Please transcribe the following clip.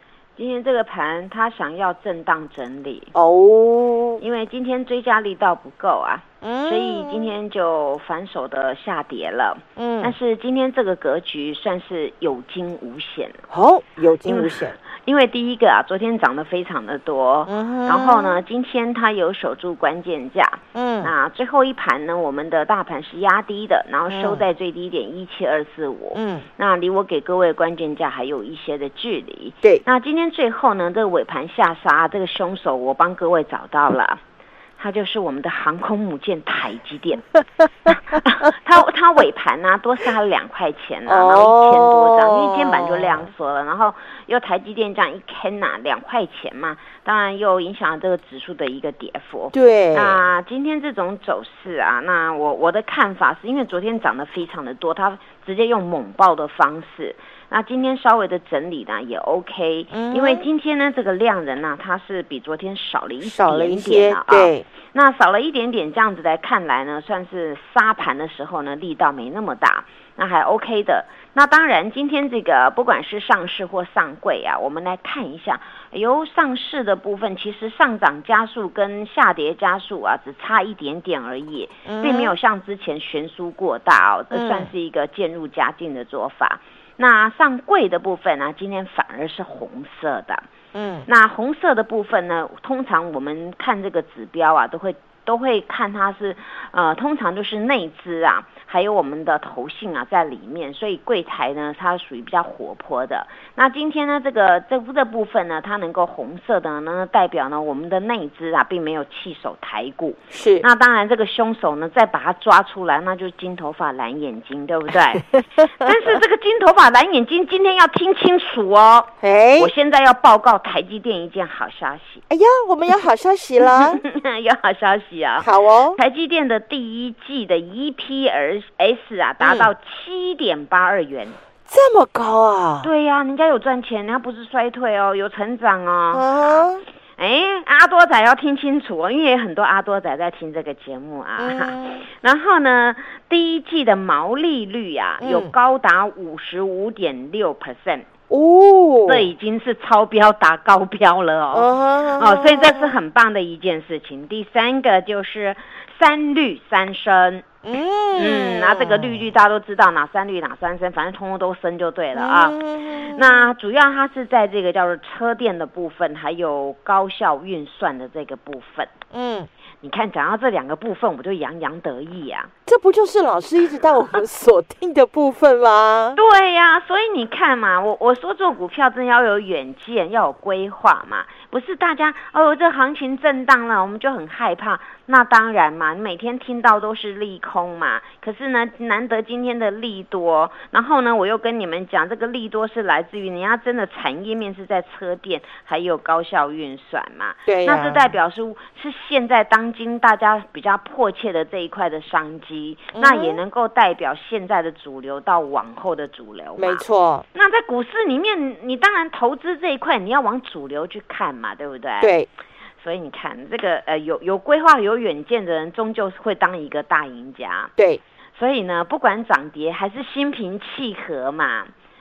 今天这个盘它想要震荡整理。哦，因为今天追加力道不够啊。所以今天就反手的下跌了，嗯，但是今天这个格局算是有惊无险，哦，有惊无险。因为第一个啊，昨天涨得非常的多，然后呢，今天它有守住关键价，嗯，那最后一盘呢，我们的大盘是压低的，然后收在最低点一七二四五，嗯，那离我给各位关键价还有一些的距离，对，那今天最后呢，这个尾盘下杀，这个凶手我帮各位找到了。它就是我们的航空母舰台积电，它它尾盘呢多杀了两块钱啊，然后一千多张，因为肩膀就量缩了，然后又台积电这样一坑呐两块钱嘛，当然又影响了这个指数的一个跌幅。对，那今天这种走势啊，那我我的看法是因为昨天涨得非常的多，它直接用猛爆的方式。那今天稍微的整理呢也 OK，因为今天呢这个量人呢它是比昨天少了一少了一点啊，对，那少了一点点这样子来看来呢，算是杀盘的时候呢力道没那么大，那还 OK 的。那当然今天这个不管是上市或上柜啊，我们来看一下，由上市的部分其实上涨加速跟下跌加速啊只差一点点而已，并没有像之前悬殊过大哦，这算是一个渐入佳境的做法。那上柜的部分呢，今天反而是红色的。嗯，那红色的部分呢，通常我们看这个指标啊，都会。都会看它是，呃，通常都是内资啊，还有我们的投信啊在里面，所以柜台呢它属于比较活泼的。那今天呢这个这这部分呢，它能够红色的呢，代表呢我们的内资啊并没有弃守台股。是。那当然这个凶手呢再把它抓出来，那就是金头发蓝眼睛，对不对？但是这个金头发蓝眼睛今天要听清楚哦。哎。我现在要报告台积电一件好消息。哎呀，我们有好消息了。有好消息。好哦，台积电的第一季的 EPS 啊达到七点八二元，这么高啊？对呀，人家有赚钱，人家不是衰退哦，有成长哦。哎，阿多仔要听清楚哦，因为很多阿多仔在听这个节目啊。然后呢，第一季的毛利率啊有高达五十五点六 percent。哦，这已经是超标打高标了哦，哦，所以这是很棒的一件事情。第三个就是三率三升，嗯，那这个绿绿大家都知道哪三率哪三升，反正通通都升就对了啊。那主要它是在这个叫做车电的部分，还有高效运算的这个部分，嗯。你看，讲到这两个部分，我就洋洋得意呀。这不就是老师一直带我们锁定的部分吗？对呀，所以你看嘛，我我说做股票真的要有远见，要有规划嘛。不是大家哦，这行情震荡了，我们就很害怕。那当然嘛，你每天听到都是利空嘛。可是呢，难得今天的利多，然后呢，我又跟你们讲，这个利多是来自于人家真的产业面是在车电，还有高效运算嘛。对。那这代表是是现在当今大家比较迫切的这一块的商机。嗯那也能够代表现在的主流到往后的主流嘛。没错，那在股市里面，你当然投资这一块，你要往主流去看嘛，对不对？。对，所以你看，这个呃有有规划、有远见的人，终究是会当一个大赢家。对，所以呢，不管涨跌，还是心平气和嘛。